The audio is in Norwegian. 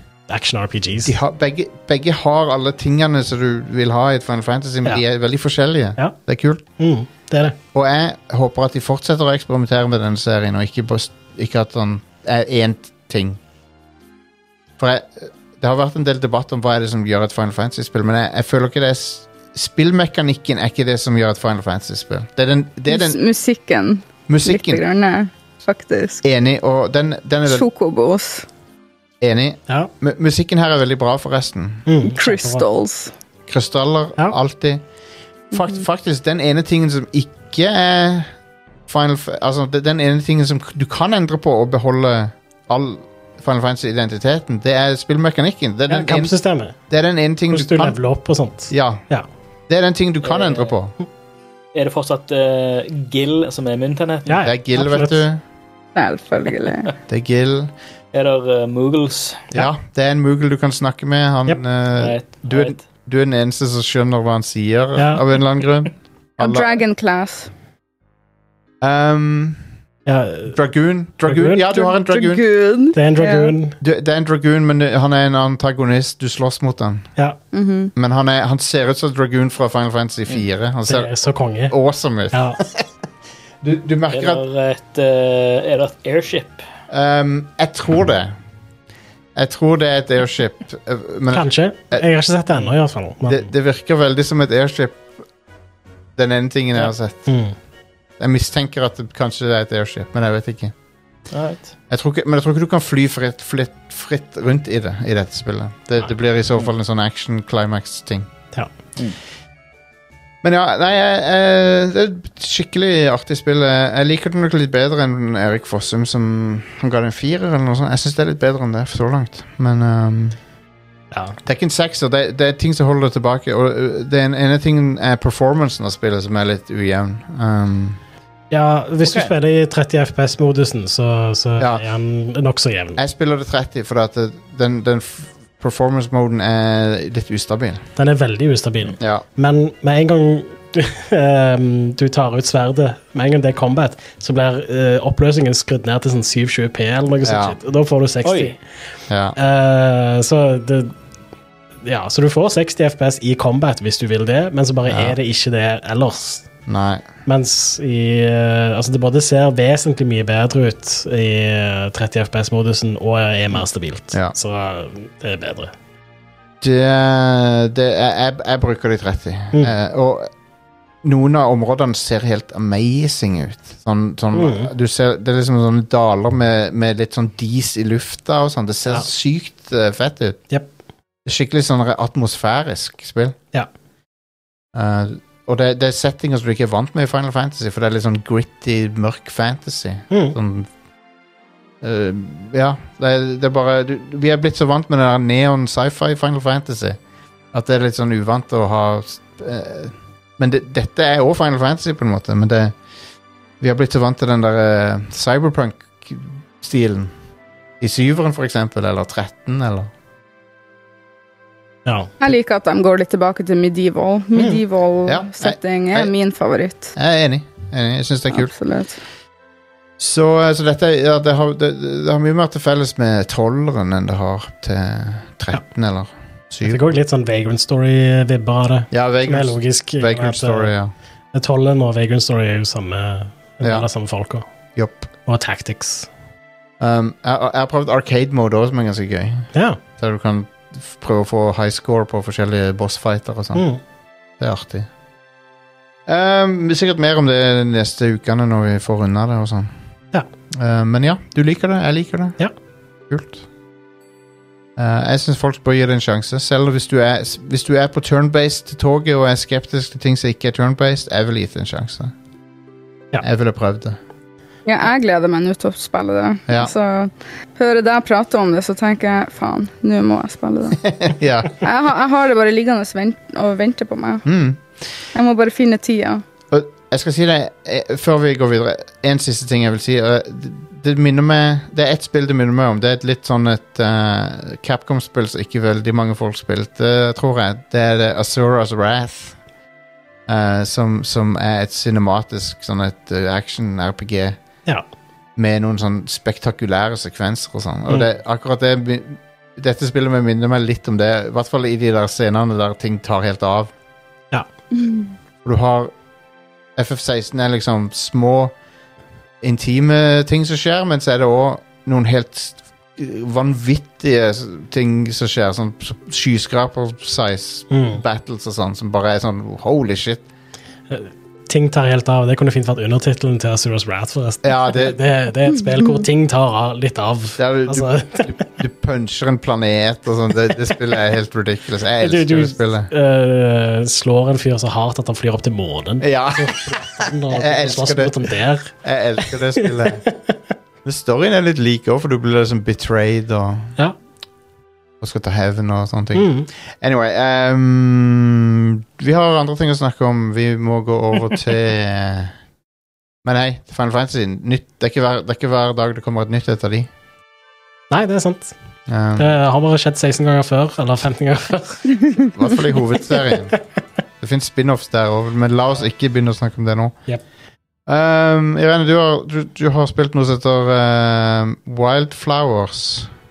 action RPGs. de har, begge, begge har alle tingene som du vil ha i et Final Fantasy, men Ja. de er veldig forskjellige. Ja. Det er kult. Mm, det er det. Og jeg håper at de fortsetter å eksperimentere med denne serien, og ikke, bare- ikke at den er én ting. For jeg, det har vært en del debatt om hva er det som gjør et Final Fantasy-spill, men jeg, jeg føler ikke det er s- Spillmekanikken er ikke det som gjør et Final Fantasy-spill. Det er den, det er den Musikken. Litt musikken. grann, faktisk. Enig, og den, den er vel Chocobos. enig. Ja. Mu- musikken her er veldig bra, forresten. Mm, kjempebra. Crystals. Krystaller, Ja. alltid. Fakt, Faktisk, den ene tingen som ikke er Final Fa- Altså, det- den ene tingen som k- du kan endre på og beholde all Final Fantasy-identiteten, det er spillmekanikken. Det er Ja, den, ene, kampsystemet. det er den ene tingen Hvordan du du kan leveler opp og sånt. Ja. Ja. Det er den tingen du kan endre på. Er det fortsatt eh, Gill som er myntenheten? Ja, ja, Det er Gill, absolutt. vet du. Selvfølgelig. Det er Gill. Er det eh, Moogles? Ja, det er en Moogle du kan snakke med. Han, Yep. eh, Right, du, er, right. du er den eneste som skjønner hva han sier, Ja. av en eller annen grunn. Og Alle- Dragon Class. Um, Ja, dragoon. dragoon. Dragoon? Ja, du har en dragoon. Dragoon. det er en dragoon. Du, det er en dragoon, men det- han er en antagonist. Du slåss mot han. Ja, Mm. Mhm. Men han, er, han ser ut som dragoon fra Final Fantasy 4. Han det ser er så konge. awesome ut. Ja. Du, du Er merker at det et, eh, er det et airship? ehm, Jeg tror det. Jeg tror det er et airship. eh, Men Kanskje. Jeg har ikke sett det ennå, i hvert fall. Men, det, det virker veldig som et airship, den ene tingen jeg har sett. Mm. Jeg mistenker at det kanskje det er et airship, men jeg vet ikke. Right. Jeg tror ikke men jeg tror ikke du kan fly fritt, fritt, fritt rundt i det i dette spillet. Det, det blir i så fall en sånn action climax-ting. Ja. Mm. Men ja, nei, jeg, jeg, det er et skikkelig artig spill. Jeg jeg liker det nok litt bedre enn Erik Fossum, som han ga det en firer eller noe sånt. Jeg syns det er litt bedre enn det så langt. Men ehm, ja. det er ikke en sekser. Det, det er ting som holder det tilbake. Og øh, det ene, ene tingen er performancen av spillet, som er litt ujevn. Ehm, ja, hvis Ok. du spiller i 30 FPS-modusen, så, så Ja. er han nokså jevn. jeg spiller det 30 fordi at det- den, den f- performance-moden er litt ustabil. Den er veldig ustabil. Ja. Men med en gang ehm, du tar ut sverdet, med en gang det er combat, så blir eh, oppløsningen skrudd ned til sånn 720P eller noe Ja. sånt. shit, Og da får du 60. Oi. ja. Eh, så det Ja, så du får 60 FPS i combat hvis du vil det, men så bare Ja. er det ikke det ellers. Nei. Mens i eh, Altså, det både ser vesentlig mye bedre ut i eh, 30 FPS-modusen og er mer stabilt. Ja. Så eh, det er bedre. Det, det jeg, jeg, jeg bruker de 30. Mm. Eh, og noen av områdene ser helt amazing ut. Sånn, sånn, Mm. du ser, det er liksom sånne daler med, med litt sånn dis i lufta og sånn. Det ser Ja. sykt eh, fett ut. Jep. Skikkelig sånn re- atmosfærisk spill. Ja. Eh, og det, det er settinger som du ikke er vant med i Final Fantasy, for det er litt sånn gritty, mørk fantasy. Mm. Sånn eh, Ja, det, er- det er bare du, Vi er blitt så vant med det der neon sci-fi Final Fantasy at det er litt sånn uvant å ha eh, Men det, dette er òg Final Fantasy, på en måte, men det Vi har blitt så vant til den der eh, cyberpunk-stilen. I syveren, for eksempel, eller 13, eller Ja. Jeg liker at de går litt tilbake til medieval. Mm. Ja, Medieval jeg- setting er jeg- min favoritt. Jeg er enig. Jeg, er enig. jeg syns det er kult. Absolutt. Så, eh, så dette ja, det, har, det, det har mye mer til felles med tolveren enn det har til 13, eller Det 7. går litt sånn Vagrant Story-vibber av det. Ja, Det er Vagrant logisk. i og med Vagrant at, Story, ja. eh, Tollen og Vagrant Story er jo samme, Ja. eller samme folka. Jopp. Og Tactics. Um, jeg, jeg har prøvd arcade mode òg, som er ganske gøy. Ja. Der du kan f- prøve å få high score på forskjellige bossfighter og sånn. Mm. Det er artig. Um, sikkert mer om det de neste ukene når vi får unna det og sånn. Ja. Uh, men ja, du liker det. Jeg liker det. Ja. Kult. Uh, jeg syns folk bør gi det en sjanse. Selv hvis du er, hvis du er på turn-based-toget og er skeptisk til ting som ikke er turn-based, jeg ville gitt det en sjanse. Ja. Jeg ville prøvd det. Ja, jeg gleder meg nå til å spille det. Ja. Så hører deg prate om det, så tenker jeg faen, nå må jeg spille det. ja. Jeg, har- jeg har det bare liggende og vent- og venter på meg. Mm. Jeg må bare finne tida. Og jeg skal si det eh, før vi går videre. En siste ting jeg vil si. eh, det- Det minner meg Det er ett spill det minner meg om. Det er et litt sånn et eh, Capcom-spill som ikke veldig mange folk spilte, tror jeg. Det er det Azuras Wrath. eh, som, som er et cinematisk sånn et eh, action-RPG Ja. med noen sånn spektakulære sekvenser og sånn. Og det, akkurat det mi- Dette spillet meg minner meg litt om det, i hvert fall i de der scenene der ting tar helt av. Ja. Og du har FF16 er liksom små, intime ting som skjer, men så er det òg noen helt s- vanvittige s- ting som skjer. Sånn s- skyskraper-size Mm. battles og sånn, som bare er sånn holy shit. Ting tar helt av. Det kunne fint vært undertittelen til Suras Wrath, forresten. Ja, det, Det, det er et spill hvor ting tar av, litt av. Ja, du- altså, du puncher en planet og sånn. Det, det spillet er helt ridiculous. Jeg du, elsker du det spillet. eh, slår en fyr så hardt at han flyr opp til månen. Ja, Og jeg elsker slåss det. mot han der. jeg elsker det spillet. Men storyen er litt lik òg, for du blir liksom betrayed og, Ja. og skal ta hevn og sånne ting. Mm. Anyway ehm, Vi har andre ting å snakke om. Vi må gå over til eh, Men hei, Final Fantasy. Nytt, det, er ikke hver, det er ikke hver dag det kommer et nytt etter de. Nei, det er sant. Ehm, Det har bare skjedd 16 ganger før, eller 15 ganger før. I hvert fall i hovedserien. Det fins spin-offs der òg, men la oss ikke begynne å snakke om det nå. Jep. Ehm, Irene, du har, du, du har spilt noe som heter ehm, Wildflowers.